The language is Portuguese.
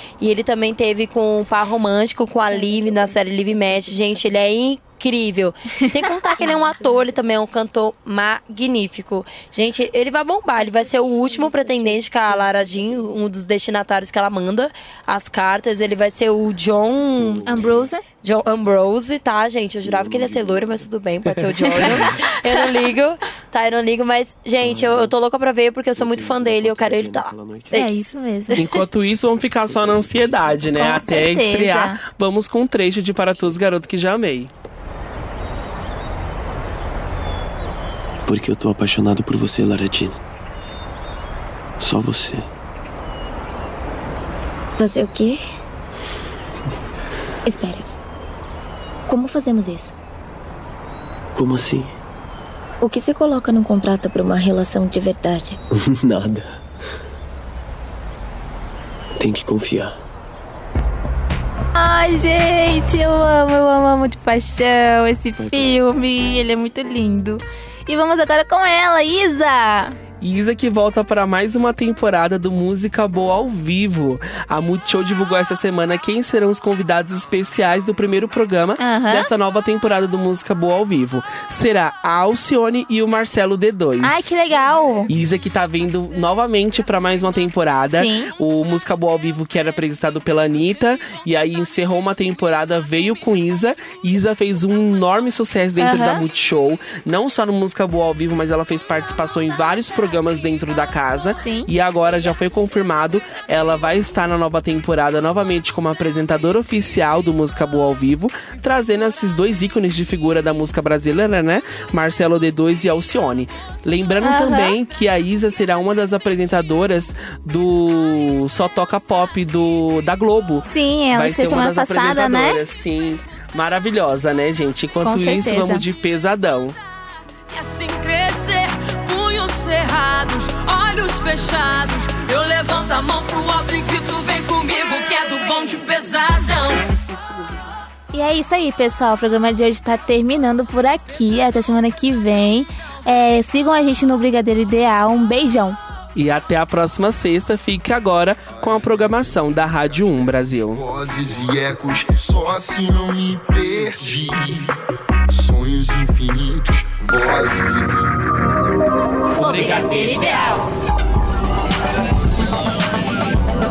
E ele também teve com o par romântico com a Liv na série Live Match. Gente, ele é incrível. Sem contar que ele é um ator, ele também é um cantor magnífico. Gente, ele vai bombar. Ele vai ser o último pretendente que a Lara Jean, um dos destinatários que ela manda as cartas. Ele vai ser o John Ambrose. John Ambrose, tá, gente? Eu jurava que ele ia ser loiro, mas tudo bem, pode ser o John. eu não ligo, tá? Eu não ligo, mas, gente, eu, eu tô louca pra ver porque eu sou muito fã dele e eu quero ele tá. É, é isso mesmo. Enquanto isso, vamos ficar só na ansiedade, né? Com Até certeza. estrear. Vamos com um trecho de Para Todos os Garotos que Já Amei. Porque eu tô apaixonado por você, Laretine. Só você. Você o quê? Espera. Como fazemos isso? Como assim? O que se coloca num contrato para uma relação de verdade? Nada. Tem que confiar. Ai, gente, eu amo, eu amo, amo de paixão esse filme. Ele é muito lindo. E vamos agora com ela, Isa! Isa que volta para mais uma temporada do Música Boa ao vivo. A Multishow divulgou essa semana quem serão os convidados especiais do primeiro programa Aham. dessa nova temporada do Música Boa ao vivo. Será a Alcione e o Marcelo D2. Ai, que legal! Isa que tá vindo novamente para mais uma temporada. Sim. O Música Boa ao Vivo que era apresentado pela Anitta. E aí encerrou uma temporada, veio com Isa. Isa fez um enorme sucesso dentro Aham. da Multishow. Não só no Música Boa ao Vivo, mas ela fez participação em vários programas dentro da casa. Sim. E agora já foi confirmado, ela vai estar na nova temporada novamente como apresentadora oficial do Música Boa ao Vivo, trazendo esses dois ícones de figura da música brasileira, né? Marcelo D2 e Alcione. Lembrando Aham. também que a Isa será uma das apresentadoras do Só Toca Pop do da Globo. Sim, ela vai ser uma semana das passada, né? apresentadoras, sim. Maravilhosa, né, gente? Enquanto Com isso, certeza. vamos de pesadão. E assim crescer, punhos cerrados, olhos fechados. Eu levanto a mão pro alto e grito: vem comigo, que é do bom de pesadão. E é isso aí, pessoal. O programa de hoje tá terminando por aqui. Até semana que vem. É, sigam a gente no Brigadeiro Ideal. Um beijão. E até a próxima sexta. Fique agora com a programação da Rádio 1 Brasil. Vozes e ecos, só assim não me perdi. Sonhos infinitos, vozes e Brigadeiro Ideal.